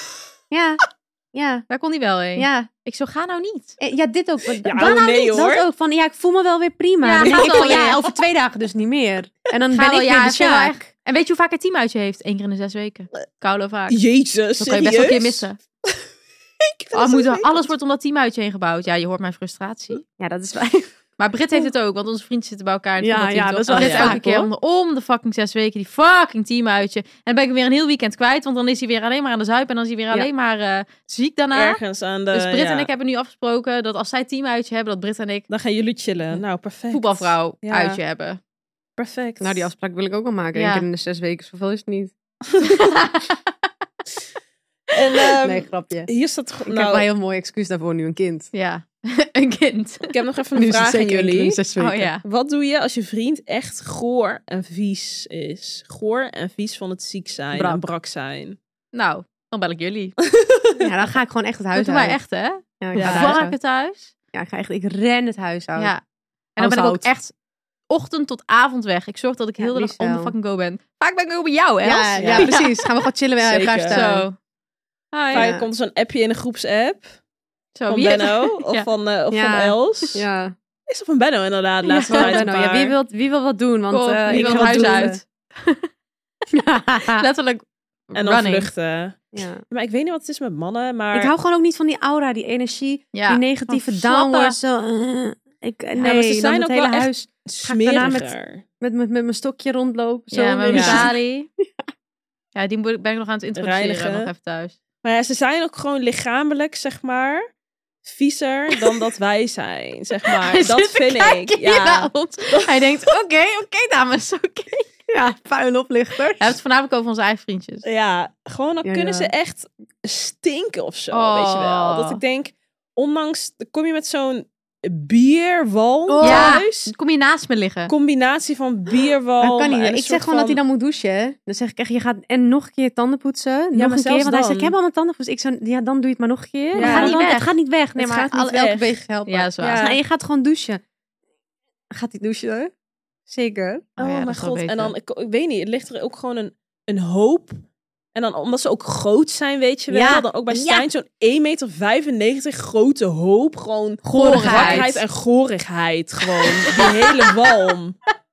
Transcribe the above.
ja. Ja. Daar kon hij wel heen. Ja. Ik zo, ga nou niet. Eh, Ja, dit ook. Ja, Waarom oh, nee, niet? hoor. Dat ook. Van, ja, ik voel me wel weer prima. Ja, Dan denk gaat ik wel van, ja, weer. over twee dagen dus niet meer. En dan Ga ben wel, ik ja, weer de ik vind wel Sjaak. En weet je hoe vaak hij teamuitje heeft? Eén keer in de zes weken. Eh, Koude vaak. Jezus, Dat kan je best wel een keer serieus? missen. Ik vind Ah, het moet zo er- alles ingewikkeld. wordt om dat teamuitje heen gebouwd. Ja, je hoort mijn frustratie. Ja, dat is waar. Maar Brit heeft het ook, want onze vrienden zitten bij elkaar. in het Ja, voetbalteam, ja, toch? dat is wel En Brit echt elke vaak, keer hoor. om de, om de fucking zes weken die fucking teamuitje. En dan ben ik hem weer een heel weekend kwijt, want dan is hij weer alleen maar aan de zuip en dan is hij weer alleen maar eh, ziek daarna. ergens aan de. dus Brit ja. en ik hebben nu afgesproken dat als zij teamuitje hebben, dat Brit en ik Dan gaan jullie chillen. Nou, perfect. voetbalvrouw Ja. uitje hebben. Perfect. Nou, die afspraak wil ik ook wel maken. Ja. Eén keer in de zes weken. Zoveel is het niet. En, ehm, nee, grapje. Ik Hier staat. heb wel een Nou, heel mooi excuus daarvoor nu, een kind. ja, een kind. ik heb nog even Nu een is het vraag aan zeker één keer in de jullie. zes weken. Oh ja. Wat doe je als je vriend echt goor en vies is? Goor en vies van het ziek zijn Brak. en brak zijn. Nou, dan bel ik jullie. Ja, dan ga ik gewoon echt het Dat huis doen uit. wij echt, hè? Ja, ik, Ja. Ga Ja. het huis uit. Varken thuis. ja, ik ga echt, ik ren het huis uit. Ja. En dan ben ik ook Huishoud. echt ochtend tot avond weg. Ik zorg dat ik Ja, heel de dag liefst on the wel. fucking go ben. Vaak ben ik ook bij jou, hè? ja, Els? ja, precies. Gaan we gewoon chillen bij elkaar Zeker. staan. Zo. Hi. Vaak Ja. komt zo'n appje in een groepsapp Zo, van wie heeft- Benno of Ja. van, eh, of Ja. van Els. Ja. Is er van Benno inderdaad, de laatste Gewoon tijd een Benno. Ja, paar. wie, wil, wie wil wat doen? Want Kom, eh, wie ik wil ga het huis wat doen. uit? Letterlijk en dan running. vluchten. Ja. Maar ik weet niet wat het is met mannen, maar... Ik hou gewoon ook niet van die aura, die energie, Ja, die negatieve van flappen. downward. Zo, eh, ik, nee, maar ze dan zijn het ook hele wel echt- huis daarna met- smeriger. met, met, met mijn stokje rondlopen. Zo ja, met Ja. mijn Sari. Ja, die moet ik- ben ik nog aan het introduceren. Reinigen. Nog even thuis. Maar ja, ze zijn ook gewoon lichamelijk, zeg maar, viezer dan dat wij zijn, zeg Hij maar. zit dat te vind ik. kijken hier Ja. naar ons. Hij denkt, oké, oké dames, oké. ja, puin oplichter. We hebben het voornamelijk over onze eigen vriendjes. ja, gewoon dan Ja, kunnen ja. ze echt stinken of zo, Oh. weet je wel. Dat ik denk, ondanks, dan kom je met zo'n bierwal Oh. thuis. Dan Dus Kom je naast me liggen? Combinatie van bierwal. Dat kan niet. en Oh, een Ik soort zeg gewoon dat hij van- dan moet douchen. hè. Dan zeg ik echt, je gaat en nog een keer tanden poetsen. nog maar een keer. zelfs Want hij zegt, dan. ik heb al mijn tanden gepoetst. Ik zo, ja, dan doe je het maar nog een Ja. keer. Maar Het gaat dan- niet weg. Het gaat niet weg. Nee, Het maar gaat niet alle- elke weg. beweging helpen. Ja, zwaar. Ja. Dus nee, je gaat gewoon douchen. Gaat hij douchen? hoor? Zeker. Oh, ja, dat mijn is wel god. En beter. dan, ik, ik weet niet, het ligt er ook gewoon een, een hoop. En dan, omdat ze ook groot zijn, weet je wel. Ja. Dan ook bij Ja. Stijn zo'n 1,95 meter grote hoop. Gewoon Gorigheid. rakheid en gorigheid. Gewoon, die hele walm.